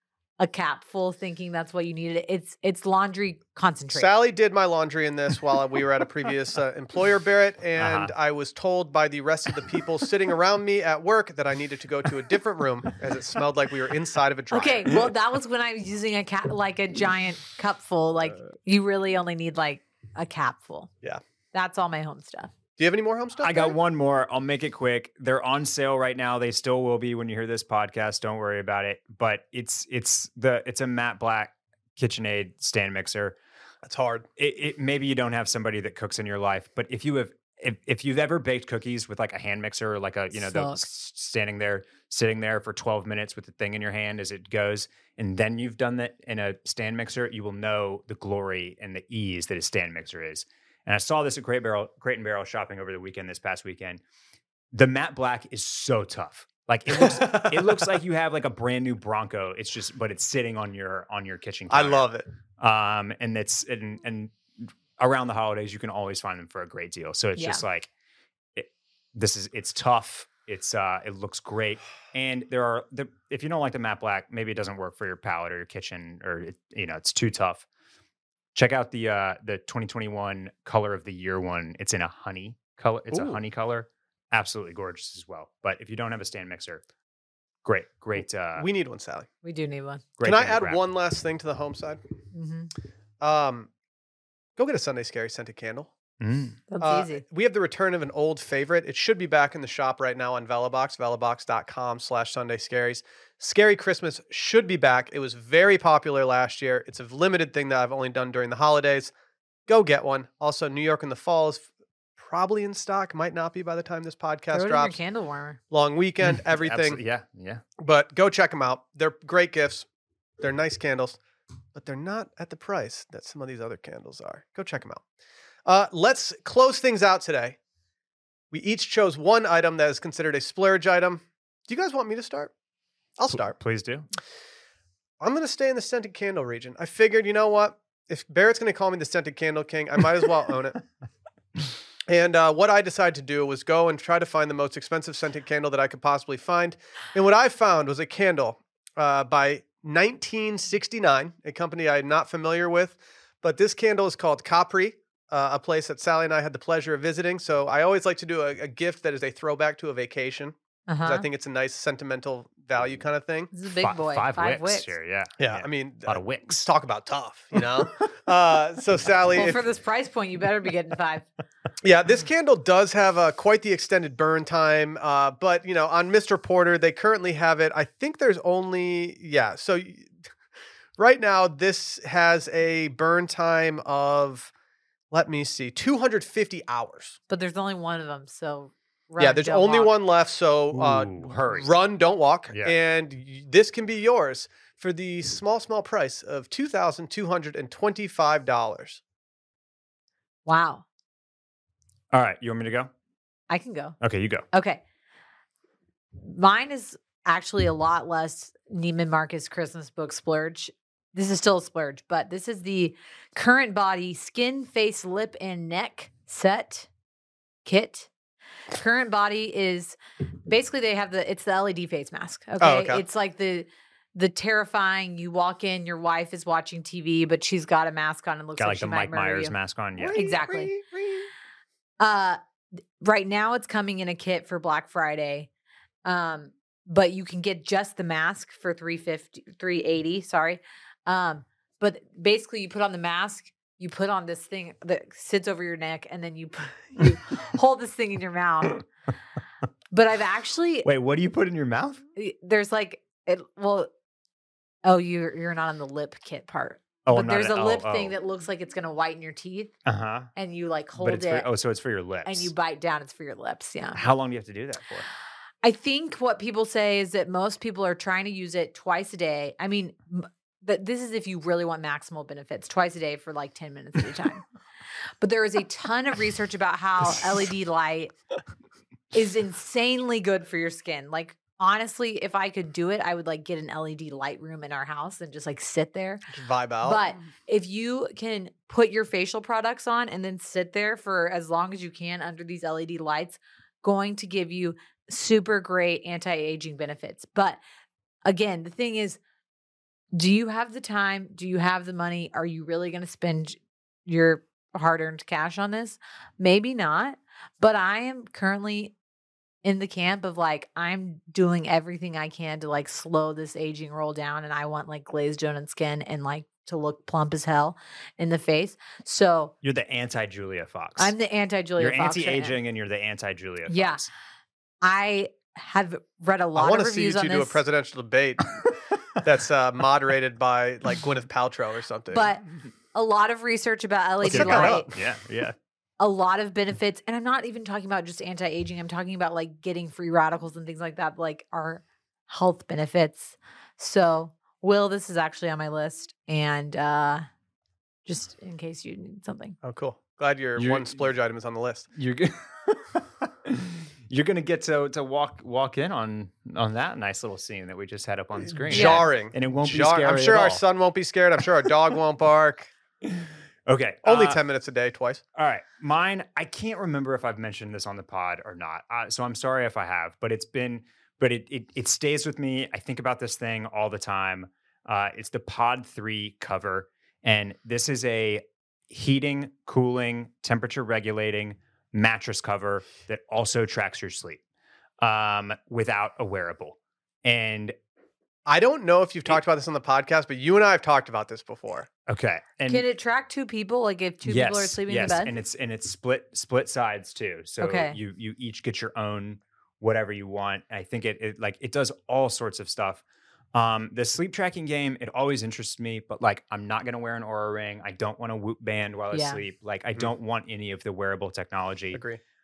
a cap full thinking that's what you needed. It's it's laundry concentrate. Sally did my laundry in this while we were at a previous uh, employer, Barrett, and Uh-huh. I was told by the rest of the people sitting around me at work that I needed to go to a different room as it smelled like we were inside of a dryer. Okay, well that was when I was using a cap like a giant cup full. Like you really only need like a cap full. Yeah. That's all my home stuff. Do you have any more home stuff? I got Barrett? one more. I'll make it quick. They're on sale right now. They still will be when you hear this podcast. Don't worry about it. But it's it's the it's a matte black KitchenAid stand mixer. That's hard. It, it maybe you don't have somebody that cooks in your life, but if you have if, if you've ever baked cookies with like a hand mixer or like a you know the Sucks. s- standing there sitting there for 12 minutes with the thing in your hand as it goes and then you've done that in a stand mixer you will know the glory and the ease that a stand mixer is and i saw this at Crate barrel crate and barrel shopping over the weekend this past weekend. The matte black is so tough. Like it looks it looks like you have like a brand new bronco. It's just but it's sitting on your on your kitchen I love it. um and it's and and around the holidays you can always find them for a great deal. So it's Yeah. just like it, this is it's tough. It's uh it looks great. And there are the if you don't like the matte black maybe it doesn't work for your palette or your kitchen or it, you know it's too tough check out the uh the 2021 color of the year one it's in a honey color it's Ooh. a honey color absolutely gorgeous as well but if you don't have a stand mixer great great uh we need one, Sally. We do need one. great Can I add one last thing to the home side? Mm-hmm. Um, go get a Sunday Scary scented candle. Mm. That's Uh, easy. We have the return of an old favorite. It should be back in the shop right now on Vellabox, vellabox.com slash Sunday Scaries. Scary Christmas should be back. It was very popular last year. It's a limited thing that I've only done during the holidays. Go get one. Also, New York in the Fall is probably in stock. Might not be by the time this Throw podcast it in your drops. candle warmer. Long weekend, everything. Yeah yeah But go check them out. They're great gifts. They're nice candles, but they're not at the price that some of these other candles are. Go check them out. Uh, let's close things out today. We each chose one item that is considered a splurge item. Do you guys want me to start? I'll start. please do I'm going to stay in the scented candle region. I figured, you know what? If Barrett's going to call me the scented candle king, I might as well own it. And uh, what I decided to do was go and try to find the most expensive scented candle that I could possibly find. And what I found was a candle uh, by 1969, a company I'm not familiar with. But this candle is called Capri, uh, a place that Sally and I had the pleasure of visiting. So I always like to do a, a gift that is a throwback to a vacation. 'cause Uh-huh. I think it's a nice sentimental value kind of thing. This is a big Fi- boy. five, Five, wicks, wicks. here yeah Yeah, I mean, a lot of uh, wicks Let's talk about tough, you know? uh, so, Sally, Well, if- for this price point, you better be getting five. yeah, this candle does have uh, quite the extended burn time. Uh, but, you know, on Mr. Porter, they currently have it. I think there's only, yeah. So, y- right now, this has a burn time of, let me see, 250 hours. But there's only one of them, so yeah, there's don't only walk. one left. So, uh, Ooh, hurry. run, don't walk. Yeah. And y- this can be yours for the small, small price of $2,225. Wow, all right you want me to go I can go. okay you go Okay, mine is actually a lot less Neiman Marcus Christmas book splurge. This is still a splurge, but this is the CurrentBody skin, face, lip, and neck set kit. CurrentBody is basically they have the it's the LED face mask. Okay. okay. It's like the the terrifying you walk in, your wife is watching TV, but she's got a mask on and looks got like, like the might mike murder myers you. mask on yeah Exactly. Uh right now it's coming in a kit for Black Friday. Um but you can get just the mask for 350 380, sorry. Um but basically you put on the mask, you put on this thing that sits over your neck and then you put, you hold this thing in your mouth. But I've actually wait what do you put in your mouth there's like it well oh you're you're not on the lip kit part. oh but there's a oh, lip oh. thing that looks like it's going to whiten your teeth uh-huh and you like hold but it's it for, oh so it's for your lips and you bite down it's for your lips, yeah. how long do you have to do that for I think what people say is that most people are trying to use it twice a day. I mean, m- that this is if you really want maximal benefits twice a day for like 10 minutes at a time. but there is a ton of research about how LED light is insanely good for your skin. Like honestly, if I could do it, I would like get an LED light room in our house and just like sit there. Just vibe out. But if you can put your facial products on and then sit there for as long as you can under these LED lights, going to give you super great anti-aging benefits. But again, the thing is do you have the time? Do you have the money? Are you really going to spend your hard-earned cash on this? Maybe not. But I am currently in the camp of like I'm doing everything I can to like slow this aging roll down and I want like glazed donut skin and like to look plump as hell in the face. So You're the anti Julia Fox. I'm the anti Julia You're Fox. anti-aging and you're the anti-Julia Fox. Yeah. I have read a lot I want of to see you reviews two on do a this, presidential debate that's uh, moderated by like Gwyneth Paltrow or something. but a lot of research about LED set that light. Yeah, yeah. a lot of benefits, and I'm not even talking about just anti-aging. I'm talking about like getting free radicals and things like that, like our health benefits. So, Will, this is actually on my list, and uh just in case you need something. oh, cool. Glad your You're- one splurge item is on the list. You're g- You're gonna get to to walk walk in on on that nice little scene that we just had up on the screen. Yeah. Jarring. And it won't be Jar- I'm sure at our all. son won't be scared. I'm sure our dog won't bark. Okay. Only uh, 10 minutes a day, twice. All right. Mine, I can't remember if I've mentioned this on the pod or not. Uh, so I'm sorry if I have, but it's been, but it, it, it stays with me. I think about this thing all the time. Uh, it's the Pod 3 cover. And this is a heating, cooling, temperature regulating mattress cover that also tracks your sleep um, without a wearable. And I don't know if you've talked about this on the podcast, but you and I have talked about this before. okay. And Can it track two people? Like if two people are sleeping yes, in bed? and it's and it's split split sides too. So Okay. you you each get your own whatever you want. I think it, it like it does all sorts of stuff. Um, the sleep tracking game it always interests me, but like I'm not gonna wear an Oura ring. I don't want a Whoop band while I sleep. Like I Mhm. don't want any of the wearable technology. Agree.